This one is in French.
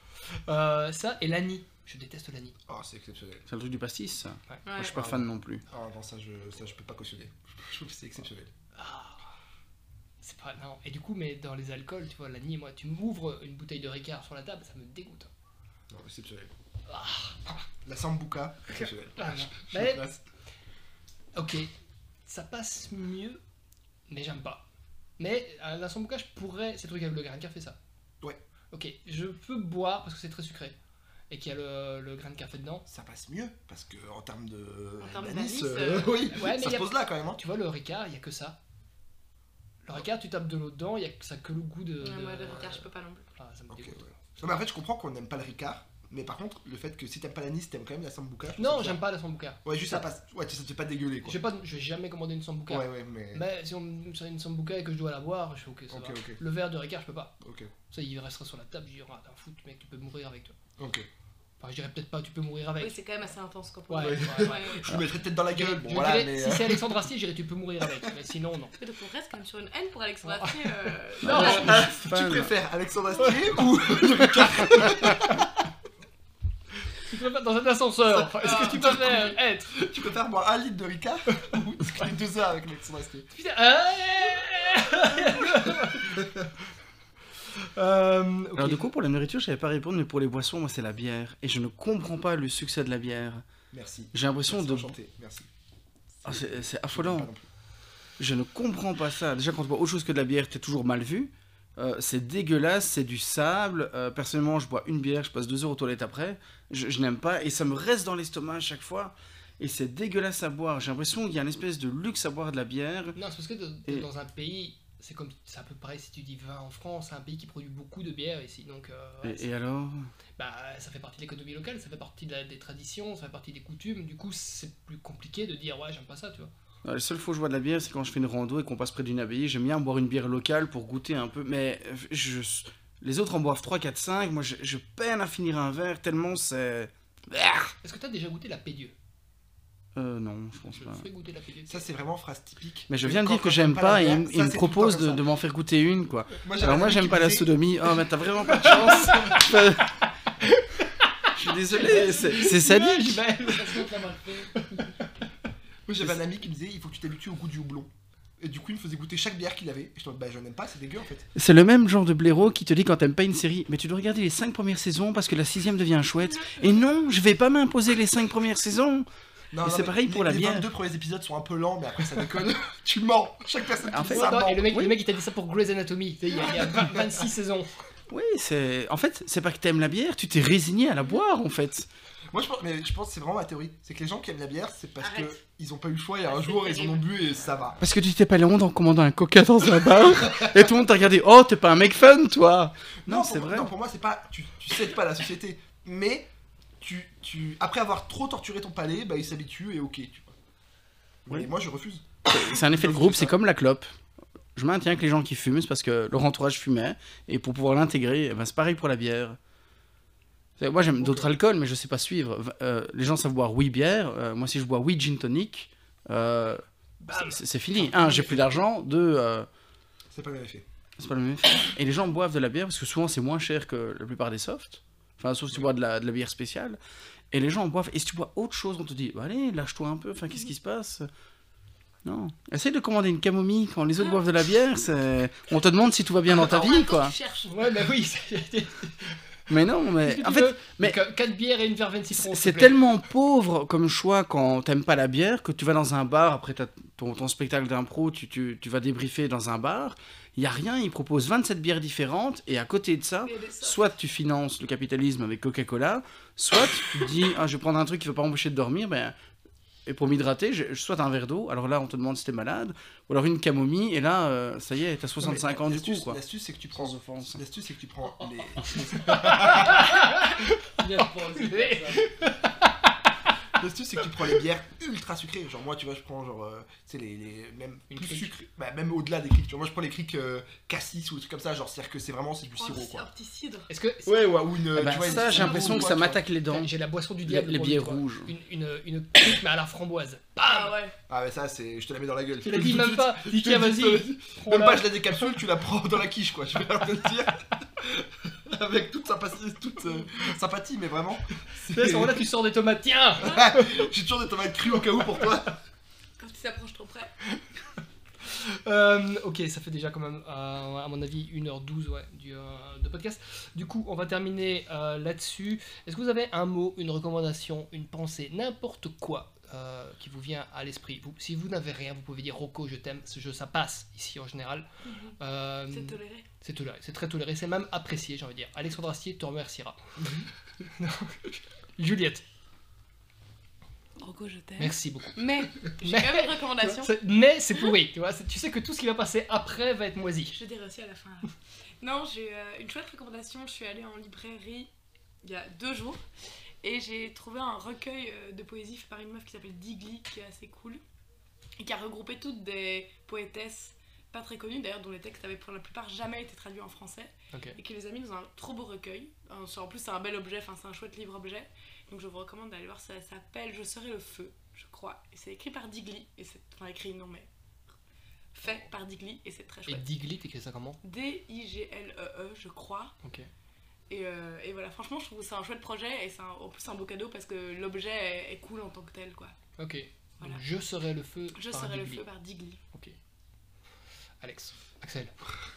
Euh, Ça et l'ani. Je déteste l'ani. Oh, c'est exceptionnel. C'est le truc du pastis. ça. Ouais. Moi, je suis pas fan non plus. Ah non, ça je, ça, je peux pas cautionner. Je trouve que c'est exceptionnel. Ah. C'est pas. Non. Et du coup, mais dans les alcools, tu vois, l'ani, moi, tu m'ouvres une bouteille de Ricard sur la table, ça me dégoûte. hein. Non, exceptionnel. La sambuca, exceptionnel. Ah, Je- non. je Mais- la place. Ok, ça passe mieux, mais j'aime pas. Mais à la sambuca, je pourrais. C'est le truc avec le grain de café, ça Ouais. Ok, je peux boire parce que c'est très sucré et qu'il y a le, le grain de café dedans. Ça passe mieux, parce que en termes de. En termes d'anis, d'anis, euh, euh, oui, ouais, mais ça y se a- pose là quand même. hein. Tu vois, le Ricard, il y a que ça. Le Ricard, tu tapes de l'eau dedans, il y a que ça que le goût de. Ouais, de- moi, le Ricard, je peux pas non plus. Ah, ça me Ok, dégoûte. ouais. Non, mais en fait, je comprends qu'on n'aime pas le ricard, mais par contre, le fait que si t'aimes pas l'anis, t'aimes quand même la sambuca. je trouve ça Non, bizarre. j'aime pas la sambuca. Ouais, juste ça passe. Ouais, tu- ça te fait pas dégueuler quoi. Je vais pas, je vais jamais commander une sambuca. Ouais, ouais, mais. Mais Bah, si on me sert une sambuca et que je dois la boire, je fais ok, ça Ok, va. ok. Le verre de Ricard, je peux pas. Ok, Ça, il restera sur la table, je dirais, ah, t'en fous, mec, tu peux mourir avec toi. ok. Enfin, je dirais peut-être pas, tu peux mourir avec. Oui, c'est quand même assez intense quand Ouais, on ouais, ouais. Je le mettrais peut-être dans la Je gueule, bon dirais- voilà, mais. euh. Si c'est Alexandre Astier, je dirais tu peux mourir avec, mais sinon non. Mais donc on reste quand même sur une haine pour Alexandre Oh. Astier. euh, Non, euh, je suis Tu fan. préfères Alexandre Astier ou le ricard Tu préfères dans un ascenseur, est-ce que tu préfères être Tu préfères boire un litre de Ricard ou discuter deux heures avec Alexandre Astier Putain, ah, euh, euh, ok. Alors, du coup, pour la nourriture, je savais pas répondre, mais pour les boissons, moi, c'est la bière. Et je ne comprends pas le succès de la bière. Merci. J'ai l'impression Merci, de. enchanté, merci. Ah, c'est c'est Pas affolant. non plus. Je ne comprends pas ça. Déjà, quand tu bois autre chose que de la bière, t'es toujours mal vu. Euh, c'est dégueulasse, c'est du sable. Euh, personnellement, je bois une bière, je passe deux heures aux toilettes après. Je, je n'aime pas et ça me reste dans l'estomac à chaque fois. Et c'est dégueulasse à boire. J'ai l'impression qu'il y a une espèce de luxe à boire de la bière. Non, c'est parce que t'es- Mm. t'es dans un pays, c'est comme c'est un peu pareil si tu dis vin en France, c'est un pays qui produit beaucoup de bière ici, donc euh, ouais, Et, et alors bah, ça fait partie de l'économie locale, ça fait partie de la- des traditions, ça fait partie des coutumes, du coup c'est plus compliqué de dire ouais j'aime pas ça, tu vois. Non, La seule fois où je bois de la bière, c'est quand je fais une rando et qu'on passe près d'une abbaye. J'aime bien boire une bière locale pour goûter un peu. Mais euh, je... les autres en boivent 3, 4, 5. Moi, je, je peine à finir un verre tellement c'est. Est-ce que t'as déjà goûté la Pédieu Euh, non, je pense Je pas. fais goûter la pilule. Ça, c'est vraiment phrase typique. Mais je viens de Quand- dire que quand j'aime t'aimes pas la et bière, il me- ça, il me c'est propose tout le de, temps de m'en faire goûter une, quoi. comme ça. Moi, Alors moi, j'avais j'aime pas la utilisé- sodomie. Oh, mais t'as vraiment pas de chance. Je suis désolé, c'est c'est sadique. Imagine. Parce qu'on te l'a mal fait. Moi, j'avais un ami qui me disait il faut que tu t'habitues au goût du houblon. Et du coup, il me faisait goûter chaque bière qu'il avait. Et je te dis bah, je n'aime pas, c'est dégueu en fait. C'est le même genre de blaireau qui te dit quand t'aimes pas une série, mais tu dois regarder les 5 premières saisons parce que la sixième devient chouette. Et non, je vais pas m'imposer les 5 premières saisons. Non, Et c'est mais pareil pour les- la bière. Les 22 premiers épisodes sont un peu lents, mais après, ça déconne. tu mens. Chaque personne En qui fait, dit ça Attends, ment. et le mec, le mec, il t'a dit ça pour Grey's Anatomy. Tu sais, Il y a, il y a 20 26 saisons. Oui, c'est. En fait, c'est pas que t'aimes la bière, tu t'es résigné à la boire en fait. Moi, je pense, mais je pense que c'est vraiment ma théorie. C'est que les gens qui aiment la bière, c'est parce que Arrête. ils ont pas eu le choix. Il y a Ah, un c'est jour, ils en terrible. ont bu et ça va. Parce que tu t'es pas la honte en commandant un coca dans un bar et tout le monde t'a regardé. Oh, t'es pas un mec fun, toi. Non, pour c'est moi- vrai. Non, pour moi, c'est pas. Tu, tu cèdes pas à la société, mais tu, tu, après avoir trop torturé ton palais, bah, il s'habitue et ok. Tu vois. Oui. Mais moi, je refuse. C'est un effet de Je groupe, sais c'est pas. comme la clope. Je maintiens que les gens qui fument, c'est parce que leur entourage fumait, et pour pouvoir l'intégrer, eh ben, c'est pareil pour la bière. C'est- Moi j'aime Ok. d'autres alcools, mais je sais pas suivre. V- euh, les gens savent boire oui bière, euh, moi si je bois oui gin tonic, euh, c'est- c'est c'est fini. Un, j'ai plus d'argent, deux, euh, C'est pas le même effet. c'est pas le même effet. Et les gens boivent de la bière parce que souvent c'est moins cher que la plupart des softs, enfin sauf si tu bois de la, de la bière spéciale. Et les gens en boivent, et si tu bois autre chose, on te dit, bah, allez, lâche-toi un peu, enfin qu'est-ce qui se passe non. Essaye de commander une camomille quand les autres boivent de la bière. c'est- On te demande si tout va bien dans ta En même vie, temps, quoi. Tu cherches. Ouais, bah oui. c'est- Mais non, mais en fait, mais- mais 4 euh, bières et une verveine citron. s'il c'est te plaît. tellement pauvre comme choix quand t'aimes pas la bière que tu vas dans un bar après ta- ton, ton spectacle d'impro, tu, tu, tu vas débriefer dans un bar. Il y a rien, ils proposent 27 bières différentes et à côté de ça, Mais elle est soft. soit tu finances le capitalisme avec Coca-Cola, soit tu te dis ah, je vais prendre un truc qui ne va pas m'empêcher de dormir, ben, et pour m'hydrater, je- soit un verre d'eau, alors là on te demande si t'es malade, ou alors une camomille, et là euh, ça y est, t'as 65 Non, ans mais du coup l'astuce- quoi. L'astuce, c'est que tu prends. Sans offense. L'astuce, c'est que tu prends les. Il a pas osé faire ça. L'astuce, c'est que tu prends les bières ultra sucrées. Genre, moi, tu vois, je prends, genre, euh, tu sais, les, les- même Une plus crique. sucrées. Bah, même au-delà des criques. Tu vois, moi, je prends les criques euh, cassis ou des trucs comme ça. Genre, c'est-à-dire que c'est vraiment, c'est du Oh, sirop, c'est quoi. un petit cidre. Est-ce que Ouais, ouais, ou une. Eh ben, tu vois, une- ça, j'ai l'impression que ça tu vois. m'attaque les dents. j'ai la boisson du Les, diable les pour bières lui, toi. rouges. Une une une crique, mais à la framboise. Bam. Ah ouais. Ah, mais ça, c'est. Je te la mets dans la gueule. Tu l'as dit même pas. Dis te tiens, le dis vas-y. Même prends-la. pas, je la décapsule, tu la prends dans la quiche, quoi. Je vais te le dire. Avec toute, sympathie, toute euh, sympathie, mais vraiment. Tu sais, À ce moment-là, tu sors des tomates. Tiens. J'ai toujours des tomates crues au cas où pour toi. Quand tu s'approches trop près. Euh, ok, ça fait déjà quand même, euh, à mon avis, 1h12 ouais, du, euh, de podcast. Du coup, on va terminer euh, là-dessus. Est-ce que vous avez un mot, une recommandation, une pensée, n'importe quoi euh, qui vous vient à l'esprit Vous- Si vous n'avez rien, vous pouvez dire Rocco, je t'aime. Ce jeu, ça passe ici en général. Euh, Mhm. C'est toléré. c'est toléré, c'est très toléré, c'est même apprécié, j'ai envie de dire. Alexandre Astier te remerciera. Mhm. Juliette, Rocco, je t'aime. merci beaucoup. Mais, j'ai Mais- quand même une recommandation. C'est- Mais c'est pourri, tu vois. c'est- Tu sais que tout ce qui va passer après va être moisi. Je dirai aussi à la fin. là. non, j'ai euh, une chouette recommandation. Je suis allée en librairie il y a deux jours et j'ai trouvé un recueil euh, de poésie fait par une meuf qui s'appelle Digli, qui est assez cool et qui a regroupé toutes des poétesses pas très connues d'ailleurs, dont les textes avaient pour la plupart jamais été traduits en français Ok. et qui les a mis dans un trop beau recueil. Euh, c'est- En plus, c'est un bel objet, enfin, c'est un chouette livre-objet. Donc, je vous recommande d'aller voir ça. Ça s'appelle Je serai le feu, je crois. Et c'est écrit par Digli, et c'est. Enfin, écrit, non, mais. Fait par Digli, et c'est très Et chouette. Digli, t'écris ça comment D-I-G-L-E-E, E je crois. Ok. Et, euh, et voilà, franchement, je trouve que c'est un chouette projet et c'est un- en plus un beau cadeau parce que l'objet est, est cool en tant que tel, quoi. Ok. Voilà. Donc, je serai le feu. Je par serai le Digli. feu par Digli. Ok. Alex. Axel.